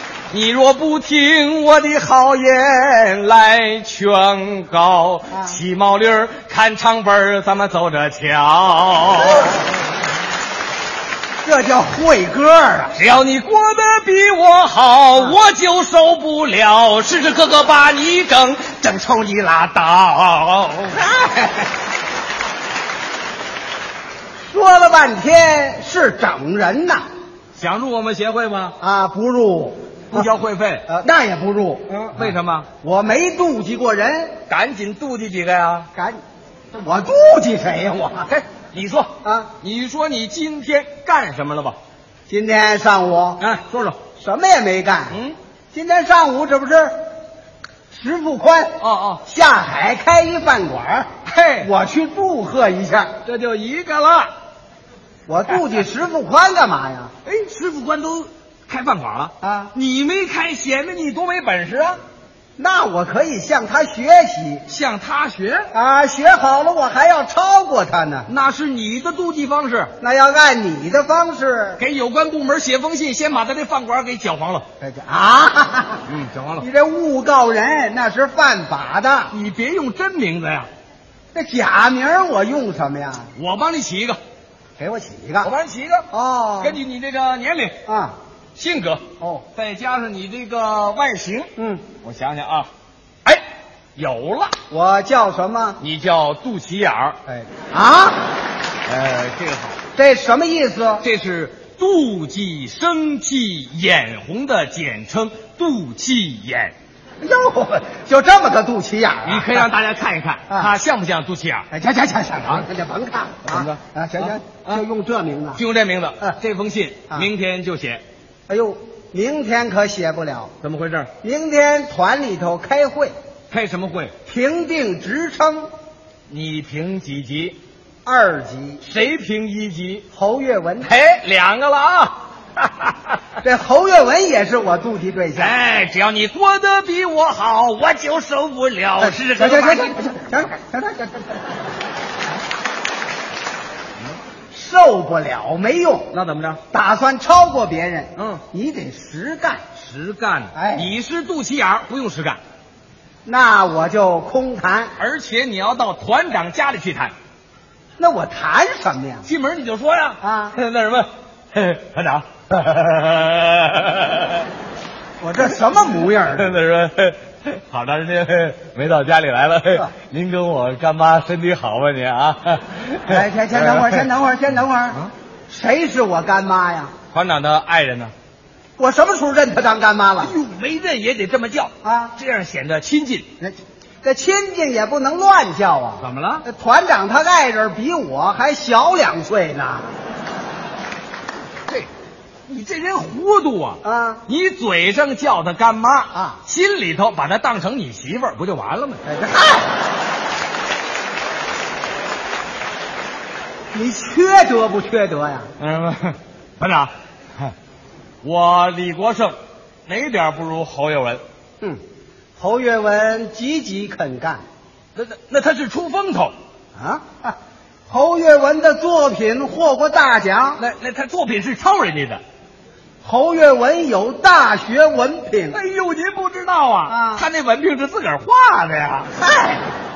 你若不听我的好言来劝告啊，骑毛驴儿看唱本儿，咱们走着瞧。这叫会歌啊！只要你过得比我好，我就受不了，时时刻刻把你整整臭你拉倒。 说了半天是整人呐，想入我们协会吗？啊，不入，不交会费。呃，那也不入。啊嗯，为什么？我没妒忌过人，赶紧妒忌几个呀！赶，我妒忌谁呀、嘿，你说我啊，你说你今天干什么了吧？今天上午哎，说说。什么也没干。嗯，今天上午这不是石富宽哦哦，下海开一饭馆，嘿，我去祝贺一下。这就一个了。我妒忌石富宽干嘛呀？哎，师傅官都开饭馆了，啊，你没开，显得你多没本事啊！那我可以向他学习。向他学，啊，学好了我还要超过他呢。那是你的妒忌方式。那要按你的方式，给有关部门写封信，先把他这饭馆给搅黄了。哎这啊， 嗯，搅黄你。这诬告人那是犯法的。你别用真名字呀，这假名儿我用什么呀？我帮你起一个，给我起一我个。帮你起一个。哦，根据你这个年龄、啊，性格，哦，再加上你这个外形，嗯，我想想啊，哎，有了，我叫什么？你叫肚脐眼儿。哎，啊，呃，这个好。这什么意思？这是妒忌生气眼红的简称，妒忌眼。哟，就这么个肚脐眼儿啊你可以让大家看一看，啊他像不像肚脐眼？ 哎，行行行行行，那就甭看了怎么着啊啊，行行，啊就用这名字。就这名字嗯，这封信啊明天就写，哎呦，明天可写不了，怎么回事？明天团里头开会。开什么会？评定职称，你评几级？二级谁评一级？侯月文，嘿，两个了啊！ 这侯月文也是我妒忌对象。哎，只要你过得比我好，我就受不了。哎是这行个行吧行行行行行行行行，嗯受不了没用，那怎么着？打算超过别人，嗯你得实干，实干。哎你是肚脐眼儿，不用实干，那我就空谈，而且你要到团长家里去谈。那我谈什么呀？进门你就说呀啊 那什么，哎嘿团长，我这什么模样啊？那什么，好长时间没到家里来了呵 您跟我干妈身体好吧？您啊，哎，先先等会儿，先等会儿，先等会儿，谁是我干妈呀？ 团长的爱人呢？我什么时候认她当干妈了哎？呦，没认也得这么叫，啊，这样显得亲近。那这亲戚也不能乱叫啊！怎么了？那团长他爱人比我还小两岁呢，嘿，你这人糊涂啊！啊，你嘴上叫她干妈啊心里头把她当成你媳妇儿，不就完了吗？哎这嗨，你缺德不缺德呀？ 嗯，团长，我李国盛哪点儿不如侯耀文？嗯，侯月文积极肯干那那那他是出风头，啊啊！侯月文的作品获过大奖，那那他作品是抄人家的。侯月文有大学文凭。哎呦，您不知道啊，啊他那文凭是自个儿画的呀。嗨，